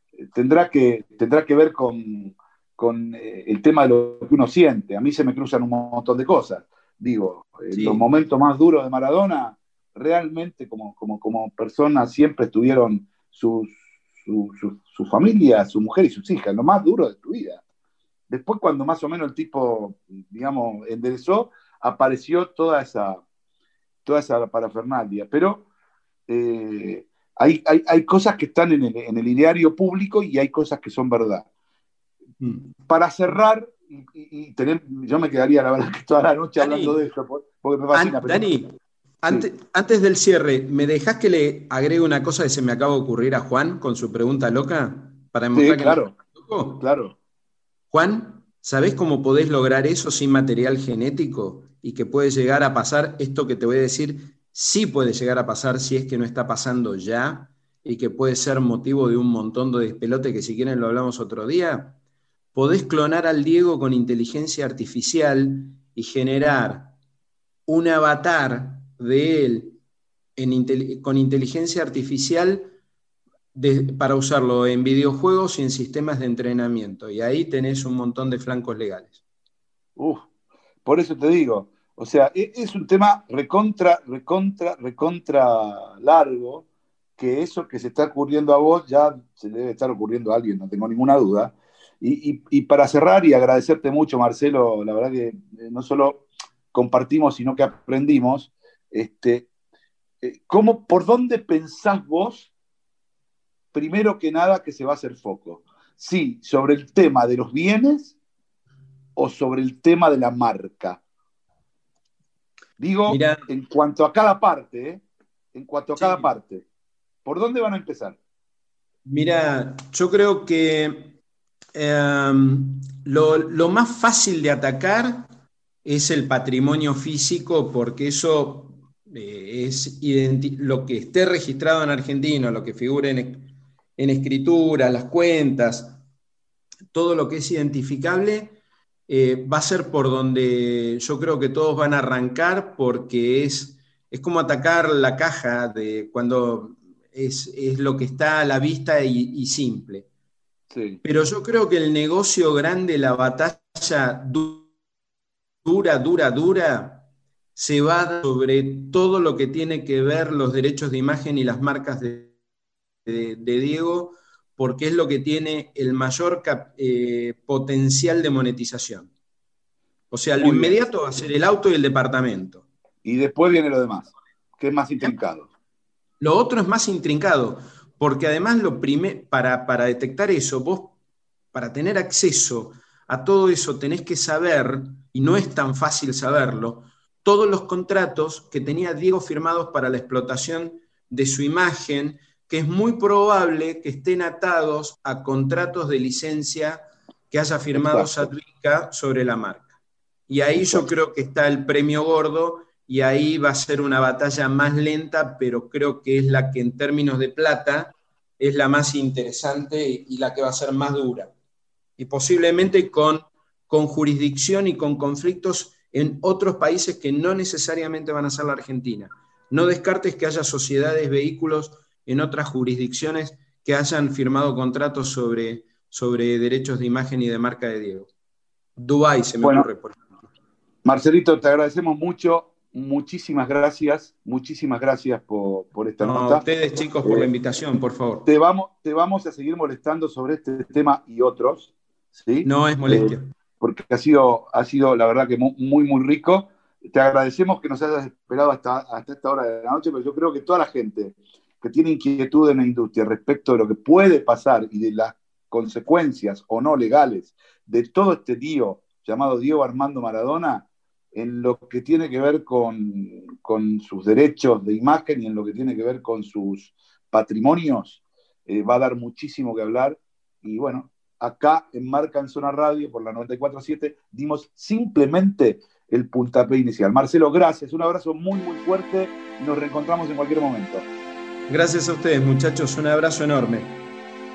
tendrá que, tendrá que ver con, con eh, el tema de lo que uno siente. A mí se me cruzan un montón de cosas. Digo, en los momentos más duros de Maradona, realmente como, como, como persona siempre estuvieron su, su, familia, su mujer y sus hijas, lo más duro de tu vida. Después, cuando más o menos el tipo, digamos, enderezó, apareció toda esa, toda esa parafernalia. Pero eh, hay, hay, cosas que están en el, en el ideario público y hay cosas que son verdad. Mm. Para cerrar, y, tener, yo me quedaría la verdad toda la noche hablando de eso, porque me fascina. Dani, antes, del cierre, ¿me dejas que le agregue una cosa que se me acaba de ocurrir a Juan con su pregunta loca? Para demostrar claro, claro. Juan, ¿sabés cómo podés lograr eso sin material genético? Y que puede llegar a pasar, esto que te voy a decir, sí puede llegar a pasar si es que no está pasando ya, y que puede ser motivo de un montón de despelote que si quieren lo hablamos otro día podés clonar al Diego con inteligencia artificial y generar un avatar de él con inteligencia artificial para usarlo en videojuegos y en sistemas de entrenamiento. Y ahí tenés un montón de flancos legales. por eso te digo, o sea, e, es un tema recontra, recontra, recontra largo, que eso que se está ocurriendo a vos ya se debe estar ocurriendo a alguien, no tengo ninguna duda. Y, para cerrar y agradecerte mucho, Marcelo, la verdad que eh, no solo compartimos, sino que aprendimos, este, eh, ¿cómo, ¿por dónde pensás vos, primero que nada, que se va a hacer foco? Sí, sobre el tema de los bienes o sobre el tema de la marca? Digo, en cuanto a cada parte, ¿eh? en cuanto a cada parte, ¿por dónde van a empezar? Mira, yo creo que em, lo, más fácil de atacar es el patrimonio físico, porque eso eh, es lo que esté registrado en Argentina, lo que figure en, en escritura, las cuentas, todo lo que es identificable, eh, va a ser por donde yo creo que todos van a arrancar porque es, es como atacar la caja de cuando es, lo que está a la vista y, simple. Pero yo creo que el negocio grande, la batalla dura, dura, dura, se va sobre todo lo que tiene que ver los derechos de imagen y las marcas de, de Diego porque es lo que tiene el mayor eh, potencial de monetización. O sea, lo inmediato va a ser el auto y el departamento. Y después viene lo demás, que es más intrincado. Lo otro es más intrincado, porque además lo para, para detectar eso, vos, para tener acceso a todo eso, tenés que saber, y no es tan fácil saberlo, todos los contratos que tenía Diego firmados para la explotación de su imagen, que es muy probable que estén atados a contratos de licencia que haya firmado Sadvika sobre la marca. Y ahí yo creo que está el premio gordo y ahí va a ser una batalla más lenta, pero creo que es la que en términos de plata es la más interesante y la que va a ser más dura. Y posiblemente con, con jurisdicción y con conflictos en otros países que no necesariamente van a ser la Argentina. No descartes que haya sociedades, vehículos en otras jurisdicciones que hayan firmado contratos sobre, sobre derechos de imagen y de marca de Diego. Dubái se me ocurre, por. Marcelito, te agradecemos mucho. Muchísimas gracias, muchísimas gracias por, esta nota. A ustedes, chicos, por la eh, invitación, por favor. Te vamos, te vamos a seguir molestando sobre este tema y otros. ¿sí? No es molestia. Eh, porque ha sido, ha sido, la verdad, que muy, muy rico. Te agradecemos que nos hayas esperado hasta, hasta esta hora de la noche, pero yo creo que toda la gente que tiene inquietud en la industria respecto de lo que puede pasar y de las consecuencias o no legales de todo este tío llamado Diego Armando Maradona, en lo que tiene que ver con, sus derechos de imagen y en lo que tiene que ver con sus patrimonios, eh, va a dar muchísimo que hablar. Y bueno, acá en Marca en Zona Radio, por la 94.7, dimos simplemente el puntapié inicial. Marcelo, gracias, un abrazo muy, muy fuerte nos reencontramos en cualquier momento. Gracias a ustedes, muchachos. Un abrazo enorme.